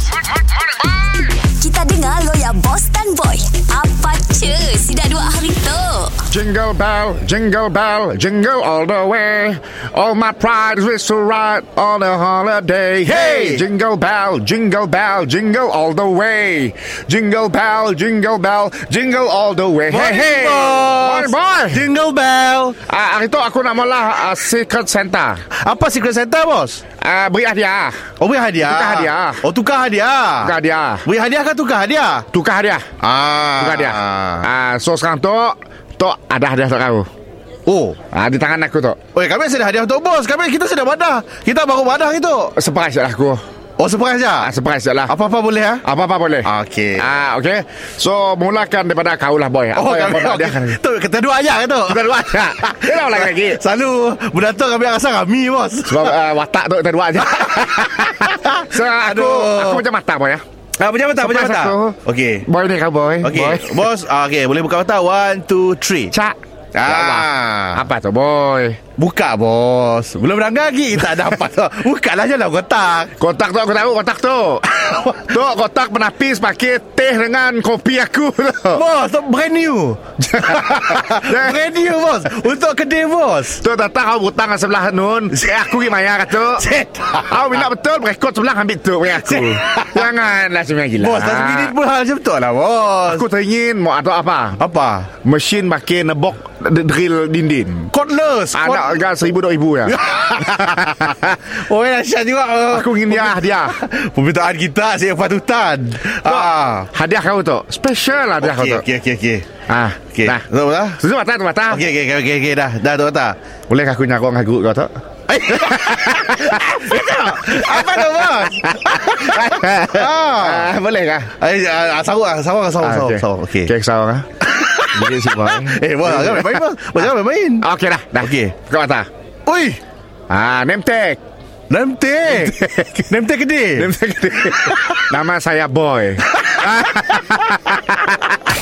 Kita dengar lo ya, boss dan boy. Apa cu? Si dah dua hari tu. Jingle bell, jingle bell, jingle all the way. All my pride is with to ride on a holiday. Hey! Hey! Jingle bell, jingle bell, jingle all the way. Jingle bell, jingle bell, jingle all the way. Morning, hey, hey! boss. Morning, boy! Jingle bell. Ah, hari tu aku nak mula uh, Secret Santa. Apa secret Santa, bos? Ah, beri hadiah. Oh, beri hadiah. Tukar hadiah. Oh, tukar hadiah. Tukar hadiah. Beri hadiah ke tukar hadiah? Tukar hadiah. Ah. Tukar hadiah. Ah, so sekarang tu, tu ada hadiah untuk kau. Oh. Ah, di tangan aku tu. Oi, kami sudah hadiah untuk bos. Kami kita sudah badah. Kita baru badah itu. Surprise lah aku. Oh, surprise Ah, ya. surprise lah. Apa-apa boleh ah? Apa-apa boleh. Ah, okey. Ah, okey. So, mulakan daripada kau lah, boy. Apa Oh, yang kami kau nak hadiahkan? Tu kita dua ayah ke tu. Kita dua aja. Kita ulang lagi. Selalu budak tu kami rasa kami bos. Sebab uh, watak tu kita dua aja. so, aku, Aduh. aku macam mata, boy. Ya. Ah, pejabat tak, pejabat Surprise tak. aku. Okey. Boy ni kau, boy. Okey. Boy. Bos, ah, okey, boleh buka mata. One, two, three. Cak. Ya Allah. Ah. Apa tu, boy? Buka bos Belum berangkat lagi Tak dapat Buka lah je lah kotak Kotak tu aku tahu kotak tu. tu kotak penapis pakai teh dengan kopi aku tu. Bos tu brand new Brand new bos Untuk kedai bos Tu datang kau butang kat sebelah nun. Aku pergi maya kat tu. Set Kau minta betul rekod sebelah ambil tu bagi aku. Janganlah sebenarnya gila. Bos tak minit pun hal macam tu lah bos Aku teringin mau atau apa? Apa Mesin pakai nebok d- drill dinding. Cordless Anak harga seribu dua ribu ya. Oh ya Syah juga Aku ingin dia hadiah. Permintaan kita Saya patutan Ah Hadiah kau tu. Special lah, hadiah kau Okey tu. okey okey okey Ah, Okey Nah. Tahu tak Susu mata tu mata. Okey okey okey okey dah dah tu tak Boleh aku nyarong dengan guru kau tu? Apa tu bos Ah Ah, boleh kah? Eh, ah, sawah, sawah, sawah, Ah, sawah, okey. sawah. Okey. Okey, ah. sawah kah? Jadi si bang. Eh, bos, jangan main main, bos. Bos, jangan main main. Ah, Okey dah. Dah. Okey. Kau mata. Oi, Ah, name tag. nemtek. Nemtek gede. Name tag dia. Nama saya Boy.